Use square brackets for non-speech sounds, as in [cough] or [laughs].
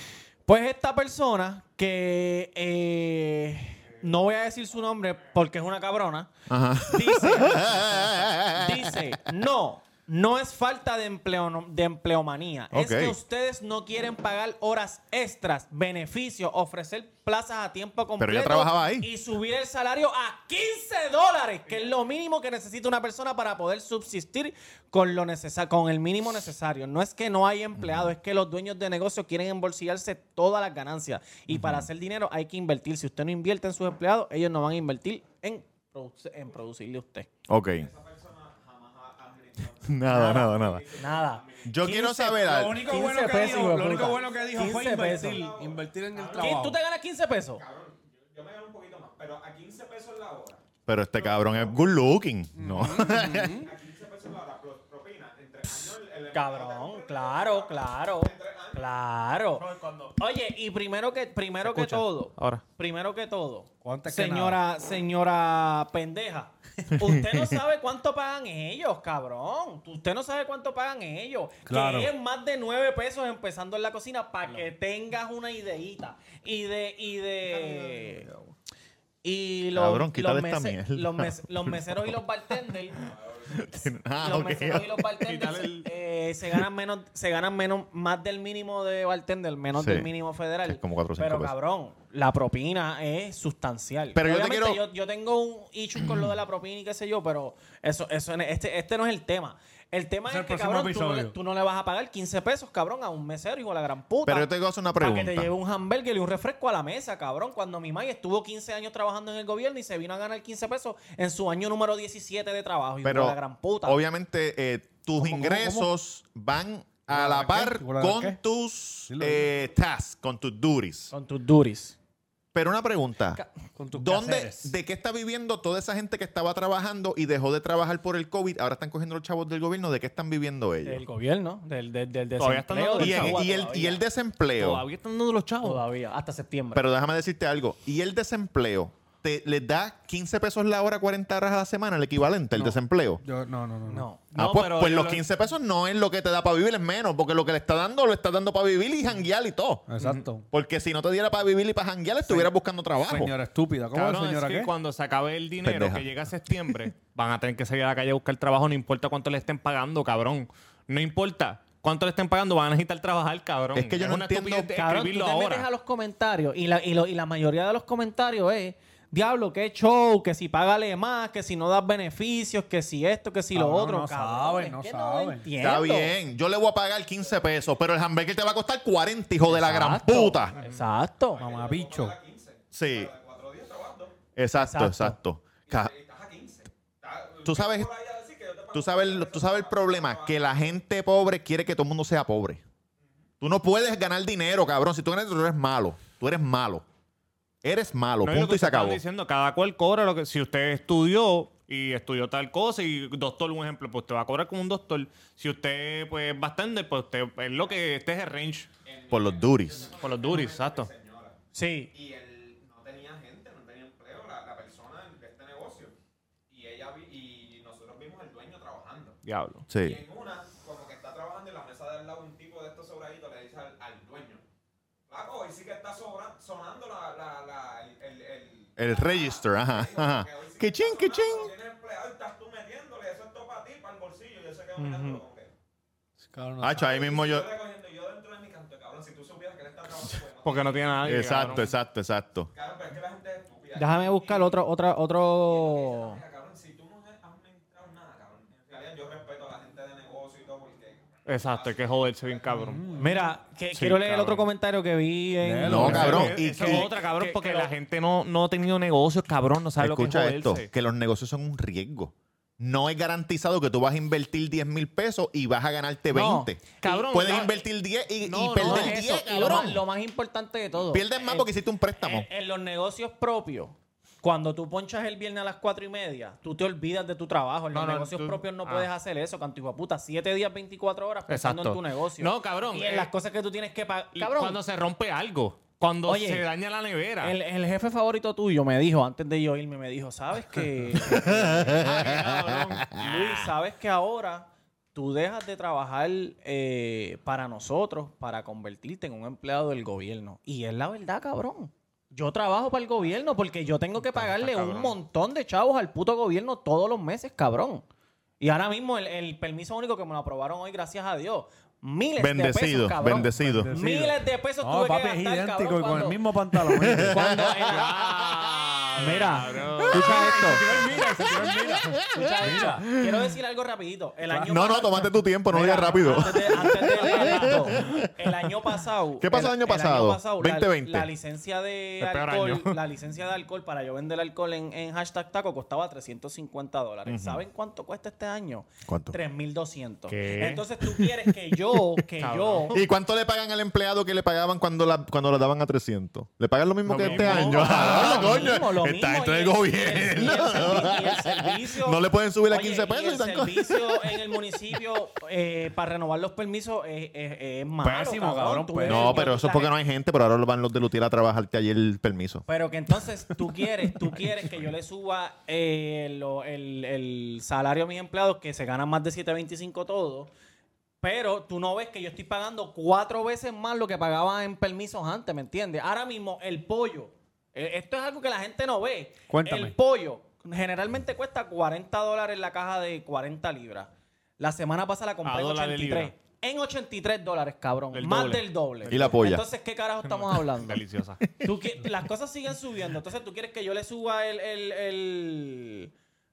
Pues esta persona que eh, no voy a decir su nombre porque es una cabrona, dice, dice, no, no es falta de, empleo, de empleomanía. Ok. Es que ustedes no quieren pagar horas extras, beneficios, ofrecer plazas a tiempo completo. ella trabajaba ahí. Y subir el salario a 15 dólares, que es lo mínimo que necesita una persona para poder subsistir con, lo necesa- con el mínimo necesario. No es que no hay empleados, es que los dueños de negocios quieren embolsillarse todas las ganancias. Y para hacer dinero hay que invertir. Si usted no invierte en sus empleados, ellos no van a invertir en, produce- en producirle a usted. Ok. Nada, nada, nada. Nada. Yo quiero 15 saber Lo algo. único 15 bueno que pesos, dijo, hijo lo de único puta. bueno que dijo fue 15 pesos. invertir, invertir en el ¿Qué? trabajo. ¿Tú te ganas 15 pesos? Yo me gano un poquito más, pero a 15 pesos la hora. Pero este cabrón es good looking. No. Mm. A 15 pesos la hora, pro- propina. Entre años, el- el- Cabrón, claro, claro, claro. Oye, y primero que primero que todo, Ahora. primero que todo, ¿Cuánto es que señora señora [laughs] pendeja, usted no sabe cuánto pagan ellos, cabrón. Usted no sabe cuánto pagan ellos. Claro. Que es más de nueve pesos empezando en la cocina para que tengas una ideita y de y de y los, Cabrón, quítale los, esta mese- mierda, los mes- los meseros y los [laughs] bartenders Ah, los ok. meseros y los bartenders eh, se ganan menos, se ganan menos, más del mínimo de bartender, menos Sí. del mínimo federal. Que es como cuatro o cinco Pero pesos. cabrón, la propina es sustancial. Pero yo te Obviamente, quiero- yo, yo tengo un issue con lo de la propina y qué sé yo, pero eso, eso en- este, este no es el tema. El tema Es es, el que, próximo cabrón, tú no, le, episodio. tú no le vas a pagar 15 pesos, cabrón, a un mesero, hijo de la gran [laughs] puta. Pero yo te hago hacer una Para que te pregunta. lleve un hamburger y un refresco a la mesa, cabrón. Cuando mi may estuvo 15 años trabajando en el gobierno y se vino a ganar 15 pesos en su año número 17 de trabajo, hijo de Pero la gran puta. obviamente eh, tus cómo, ingresos van a ¿Igual a la qué? par ¿Igual a la qué? con tus Dilo, eh, tasks, con tus duties. Son tus duris. Pero una pregunta. Con tus ¿Dónde, quehaceres. ¿De qué está viviendo toda esa gente que estaba trabajando y dejó de trabajar por el COVID? Ahora están cogiendo los chavos del gobierno. ¿De qué están viviendo Del ellos? gobierno, del, del, del Todavía están desempleo. dando del Y, chavo el, y el- y todavía. el desempleo. Todavía están dando los chavos. Todavía, hasta septiembre. Pero déjame decirte algo. ¿Y el desempleo? ¿Te, ¿Les da 15 pesos la hora, 40 horas a la semana, el equivalente, el desempleo? Yo- no, no, no, no. no. Ah, No, pues, pero pues yo los lo- 15 pesos no es lo que te da para vivir, es menos, porque lo que le está dando lo está dando para vivir y janguear y todo. Ah. Exacto. Porque si no te diera para vivir y para janguear, estuvieras buscando trabajo. Señora estúpida. ¿Cómo Cabrón, es señora es que qué? cuando se acabe el dinero Pendeja. que llega a [laughs] septiembre, van a tener que salir a la calle a buscar trabajo, no importa cuánto le estén pagando, cabrón. No importa. cuánto le estén pagando, van a necesitar trabajar, cabrón. Es que yo no una entiendo- estupidez Cabrón, tú te escribirlo metes a ahora. los comentarios y la, y, lo- y la mayoría de los comentarios es, diablo, qué show, que si págale más, que si no das beneficios, que si esto, que si lo Cabrón, otro. no cabrón, saben, es no que saben. entiendo. Está bien, yo le voy a pagar 15 pesos, pero el hamburger te va a costar 40, hijo de la gran Exacto, puta. Exacto. Mamabicho. Sí. Exacto, exacto. Ca- Tú sabes, tú sabes, tú sabes el problema, que la gente pobre quiere que todo el mundo sea pobre. Tú no puedes ganar dinero, cabrón. Si tú ganas, tú eres malo. Tú eres malo. Eres malo. No, lo punto que y se ustedes acabó. estaban diciendo, cada cual cobra lo que... Si usted estudió y estudió tal cosa y doctor, un ejemplo, pues usted va a cobrar como un doctor. Si usted, pues, es bastante, pues usted es lo que... Este es el range Por los duris. por los duris, exacto. Sí. Y él no tenía gente, no tenía empleo, la, la persona de este negocio. Y ella vi- y nosotros vimos al dueño trabajando. Diablo. Y Sí. en una, como que está trabajando en la mesa del lado, un tipo de estos sobraditos le dice al, al dueño. Flaco, hoy sí que está sobra- sonando la, la, la, el, el, el, El register, ajá, ajá. Que Quichín, quichín. Tienes empleado y estás tú metiéndole, eso es todo para ti, para el bolsillo. Yo se quedo mirando como que. Cabrón, no Hacho, ahí mismo yo. Yo recogiendo yo dentro de mi canto, cabrón, si tú supieras que él está trabajando, pues no. Porque no tiene nadie. Exacto, cabrón. exacto, exacto. Cabrón, pero es que la gente es estúpida. Déjame buscar otro, otra, otro. Mira, cabrón, si tú no has administrado nada, cabrón. En realidad yo respeto a la gente de negocio y todo porque. Exacto, hay que joderse bien, cabrón. Mira, que Sí, quiero leer el cabrón. otro comentario que vi en. No, Esa cabrón, es- y esa que- es otra, cabrón, que- porque que la lo- gente no, no ha tenido negocios, cabrón, no sabe Escucha lo que es esto, joderse. que los negocios son un riesgo. No es garantizado que tú vas a invertir 10 mil pesos y vas a ganarte 20. No, cabrón, Puedes no, invertir 10 y, y no, no, perder No, del eso, 10, y lo, cabrón. más, lo más importante de todo. Pierdes más eh, porque hiciste un préstamo. En, en los negocios propios, cuando tú ponchas el viernes a las cuatro y media, tú te olvidas de tu trabajo. En No, los no, negocios tú- propios no ah. puedes hacer eso, canto hijo de puta. Siete días, 24 horas pensando Exacto. en tu negocio. No, cabrón, Y en eh, las cosas que tú tienes que pagar. Y Cabrón, Cuando se rompe algo, cuando Oye, se daña la nevera. [laughs] el, el jefe favorito tuyo me dijo, antes de yo irme, me dijo, ¿sabes [laughs] que Cabrón. Ah. Luis, sabes que ahora tú dejas de trabajar eh, para nosotros para convertirte en un empleado del gobierno. Y es la verdad, cabrón. Yo trabajo para el gobierno porque yo tengo que pagarle un cabrón. montón de chavos al puto gobierno todos los meses, cabrón. Y ahora mismo el, el permiso único que me lo aprobaron hoy, gracias a Dios. Miles de bendecido, pesos, cabrón. bendecido. Bendecido. Miles de pesos No, tuve papi, que es gastar, idéntico y cabrón, con el cuando- mismo pantalón. ¿viste? cuando Ah, [laughs] Mira, cabrón. escucha esto. Mira, se tiró el mira. Escucha esto. Quiero decir algo rapidito. El año No, no, pasado- tomate tu tiempo, no lo Mira, digas rápido. Antes de, antes de- esto, el año pasado. ¿Qué pasó el año pasado? 2020. La, la licencia de El peor alcohol, [laughs] año. la licencia de alcohol para yo vender alcohol en, en hashtag taco costaba 350 dólares. ¿Saben cuánto cuesta este año? ¿Cuánto? 3200. ¿Qué? Entonces tú quieres que yo, que yo. Cabrón. ¿Y cuánto le pagan al empleado que le pagaban cuando la, cuando la daban a 300? ¿Le pagan lo mismo Lo que este mismo. año? Ah, Lo coño, mismo, lo está mismo. dentro Y del el- y gobierno. el servi- y el servicio- No le pueden subir a Oye, 15 pesos Y y el tan co- servicio en el municipio eh, para renovar los permisos es, es, es malo. Pésimo, cabrón, Tú pésimo. ves No, que pero eso es la porque no hay gente, pero ahora van los de Lutiel a trabajarte ayer el permiso. Pero que entonces tú quieres, tú quieres que yo le suba eh, lo- el, el salario a mis empleados que se ganan más de 7.25 todos. Pero tú no ves que yo estoy pagando cuatro veces más lo que pagaba en permisos antes, ¿me entiendes? Ahora mismo, el pollo. eh, Esto es algo que la gente no ve. Cuéntame. El pollo generalmente cuesta 40 dólares la caja de 40 libras. La semana pasada la compré A en dólar de 83. libra. En 83 dólares, cabrón. Del más doble. del doble. Y la polla. Entonces, ¿qué carajo estamos [laughs] hablando? Deliciosa. Tú qui- las cosas siguen subiendo. Entonces tú quieres que yo le suba el. el- el-